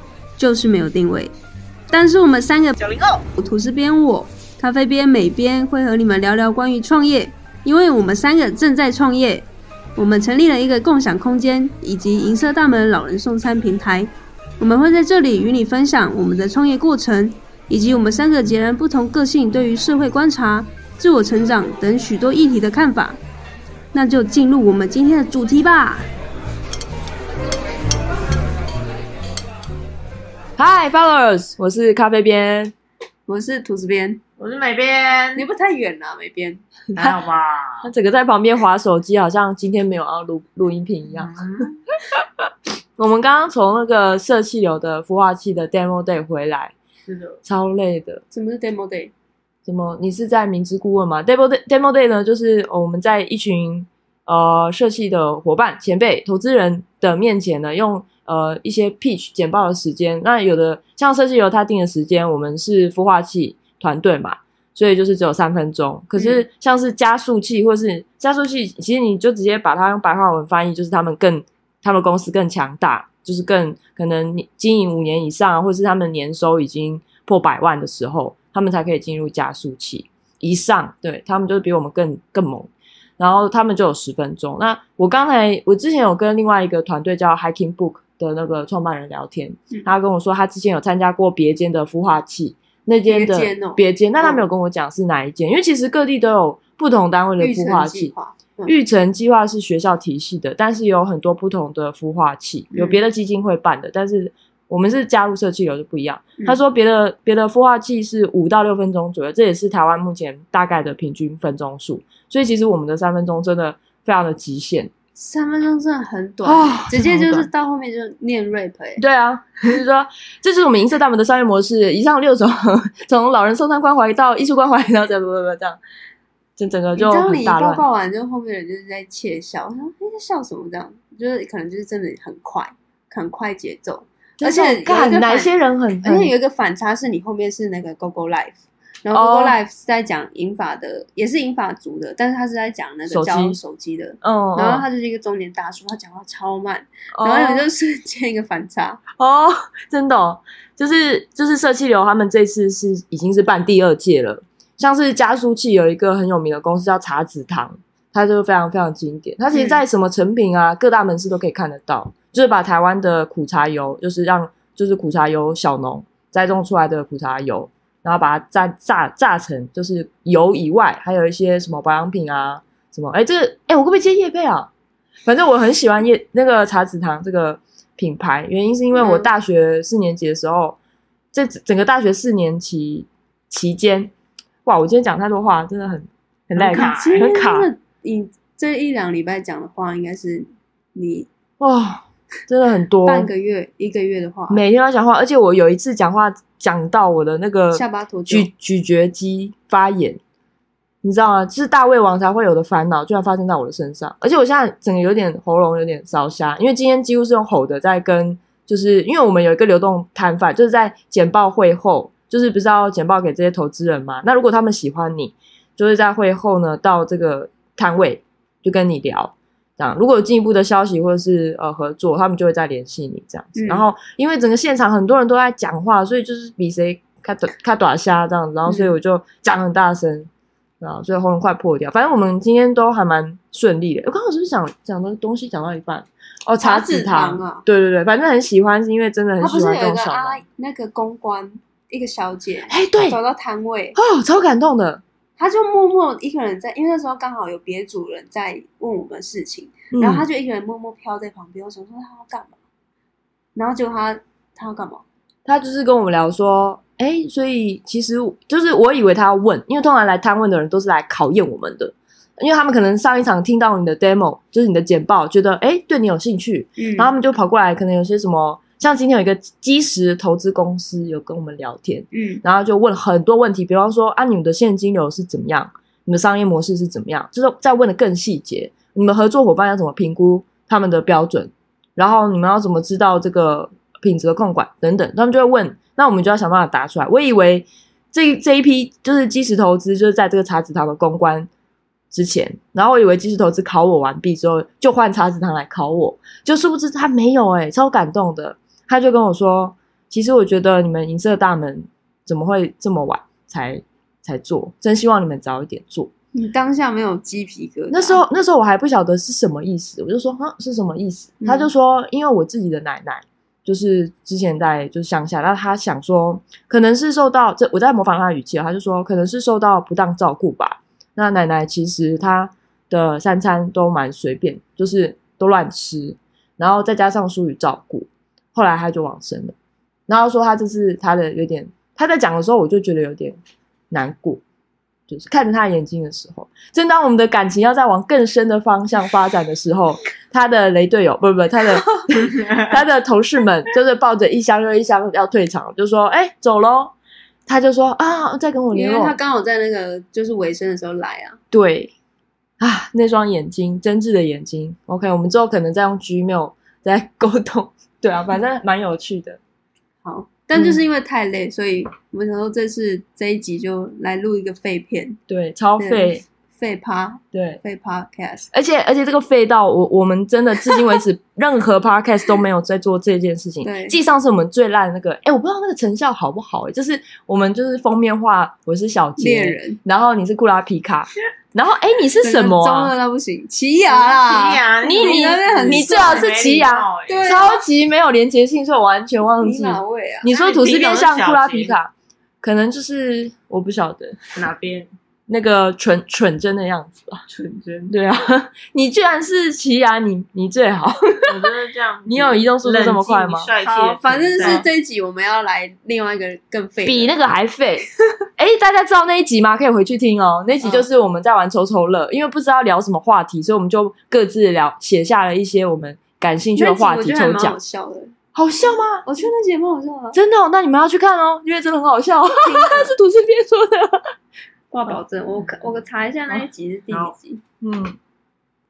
就是没有定位，但是我们三个九零后，吐司边我、咖啡边美边会和你们聊聊关于创业，因为我们三个正在创业。我们成立了一个共享空间以及银色大门老人送餐平台，我们会在这里与你分享我们的创业过程，以及我们三个截然不同个性对于社会观察、自我成长等许多议题的看法。那就进入我们今天的主题吧。 Hi followers，我是咖啡边。我是兔子边，我是美边，不太远啦，美边。还好吧？他整个在旁边划手机，好像今天没有要录录音频一样。嗯，我们刚刚从那个社气流的孵化器的 demo day 回来，是的，超累的。什么是 demo day？怎么？你是在明知顾问吗？demo day demo day 呢，就是我们在一群呃社系的伙伴、前辈、投资人的面前呢，用呃一些 pitch 简报的时间。那有的像社系流他定的时间，我们是孵化器团队嘛，所以就是只有三分钟。可是像是加速器或是加速器，其实你就直接把它用白话文翻译，就是他们更他们公司更强大，就是更可能你经营五年以上，或是他们年收已经破百万的时候，他们才可以进入加速器以上。对他们就是比我们更更猛，然后他们就有十分钟。那我刚才我之前有跟另外一个团队叫 Hiking Book 的那个创办人聊天，嗯他跟我说他之前有参加过别间的孵化器。那间的别间哦别间，那他没有跟我讲是哪一间，因为其实各地都有不同单位的孵化器。划，育成计划是学校体系的，但是有很多不同的孵化器，嗯有别的基金会办的，但是我们是加入社区流就不一样。嗯他说别的别的孵化器是五到六分钟左右，这也是台湾目前大概的平均分钟数，所以其实我们的三分钟真的非常的极限。三分钟真的很短，啊直接就真的是很到后面就念 rap 哎、对啊，就是说这就是我们银色大门的商业模式，以上六种 从老人送餐关怀到艺术关怀，然后这样这样这样，整整个你就当你很一大报乱。告完，就后面人就是在窃笑，我说哎在笑什么这样，就是可能就是真的很快，很快节奏，而且有一个看反哪些人很，而很且有一个反差是你后面是那个 GoGo Life。然后 GoGo 哦 Life 是在讲银法的，也是银法族的，但是他是在讲那个手机教手机的。嗯，然后嗯他就是一个中年大叔，他讲话超慢，哦然后你就 瞬间一个反差。哦， 真的、哦，就是就是社气流，他们这次是已经是办第二届了。像是加速器有一个很有名的公司叫茶子堂，它就非常非常经典。它其实在什么成品啊、各大门市都可以看得到，就是把台湾的苦茶油，就是让就是苦茶油小农栽种出来的苦茶油，然后把它榨榨榨成就是油以外，还有一些什么保养品啊，什么哎这个哎我会不会接叶贝啊？反正我很喜欢叶那个茶子堂这个品牌，原因是因为我嗯大学四年级的时候，这整个大学四年期期间，哇，我今天讲太多话，真的很很累，卡其实很卡那个你这一两礼拜讲的话，应该是你哇，真的很多，半个月、一个月的话，每天都要讲话，而且我有一次讲话讲到我的那个下巴脱臼咀咀嚼肌发炎，你知道吗？就是大胃王才会有的烦恼，居然发生在我的身上。而且我现在整个有点喉咙有点烧瞎，因为今天几乎是用吼的在跟，就是因为我们有一个流动摊贩，就是在简报会后，就是不是要简报给这些投资人嘛？那如果他们喜欢你，就是在会后呢到这个摊位就跟你聊。这样，如果有进一步的消息或者是呃合作，他们就会再联系你这样子。嗯然后，哦因为整个现场很多人都在讲话，所以就是比谁开短开短虾这样子，然后所以嗯我就讲很大声，然后所以喉咙快破掉。反正我们今天都还蛮顺利的。我刚刚是不是讲讲的东西讲到一半？哦，茶茶籽籽堂糖啊对对对，反正很喜欢，是因为真的很他不喜是哎欢这有一种个小阿农。姨那个公关一个小姐，哎，对走到摊位，哦，超感动的。她就默默一个人在，因为那时候刚好有别主人在问我们事情，然后她嗯就一个人默默飘在旁边。我想说她要干嘛，然后结果她她要干嘛？他就是跟我们聊说，哎，所以其实就是我以为他要问，因为通常来摊问的人都是来考验我们的，因为他们可能上一场听到你的 demo，就是你的简报，觉得哎对你有兴趣，嗯然后他们就跑过来，可能有些什么，像今天有一个基石投资公司有跟我们聊天，嗯然后就问很多问题，比方说啊，你们的现金流是怎么样？你们商业模式是怎么样？就是再问的更细节，你们合作伙伴要怎么评估他们的标准？然后你们要怎么知道这个品质的控管等等？他们就会问，那我们就要想办法答出来。我以为。这这一批就是基石投资，就是在这个茶子堂的公关之前，然后我以为基石投资考我完毕之后，就换茶子堂来考我，就殊不知他没有哎、超感动的。他就跟我说，其实我觉得你们银色大门怎么会这么晚才才做？真希望你们早一点做。你当下没有鸡皮疙瘩？那时候那时候我还不晓得是什么意思，我就说哈是什么意思？嗯他就说，因为我自己的奶奶就是之前在就是乡下，那他想说可能是受到这我在模仿他的语气哦，他就说可能是受到不当照顾吧。那奶奶其实她的三餐都蛮随便，就是都乱吃，然后再加上疏于照顾，后来她就往生了。然后说她这是她的有点，她在讲的时候我就觉得有点难过，就是看着她的眼睛的时候，正当我们的感情要再往更深的方向发展的时 候，她的雷队友不不不，她的 她的同事们就是抱着一箱又一箱要退场，就说哎、走喽，她就说啊再跟我因联为络，他刚好在那个就是尾声的时候来啊，对啊，那双眼睛，真挚的眼睛。OK，我们之后可能再用 Gmail 再沟通。 对啊，反正蛮有趣的。好，但嗯就是因为太累，所以我们想说这次这一集就来录一个废片，对，超废。废趴对，废 podcast，而且而且这个废到我我们真的至今 为止任何 podcast 都没有在做这件事情对。记上次我们最烂的那个，哎，我不知道那个成效好不好、诶就是我们就是封面画，我是小猎杰，人然后你是库拉皮卡，然后哎你是什么中啊二？到不行，奇亚啦，奇亚你你那边很你最好是奇亚，，对啊超级没有连结性，所以我完全忘你记。哪位啊？你说吐司变相那你库拉皮平常是小卡，可能就是我不晓得哪边那个纯纯真的样子吧。纯真？对啊， 你居然是奇亚，你你最好。。我真的这样子你有移动速度这么快吗冷静帅气好的，反正存是在这一集我们要来另外一个更废的，啊比那个 还废。哎、大家知道那一集吗？可以回去听哦。那一集嗯就是我们在玩抽抽乐，因为不知道聊什么话题，所以我们就各自聊写下了一些我们感兴趣那的集话我题觉得还抽蛮好奖。笑的，好笑吗？我觉得那集也蛮好笑的，真的、哦，那你们要去看哦，因为真的很好笑。 是吐司边说的。挂保证，我可我查一下那一集是第几集，嗯，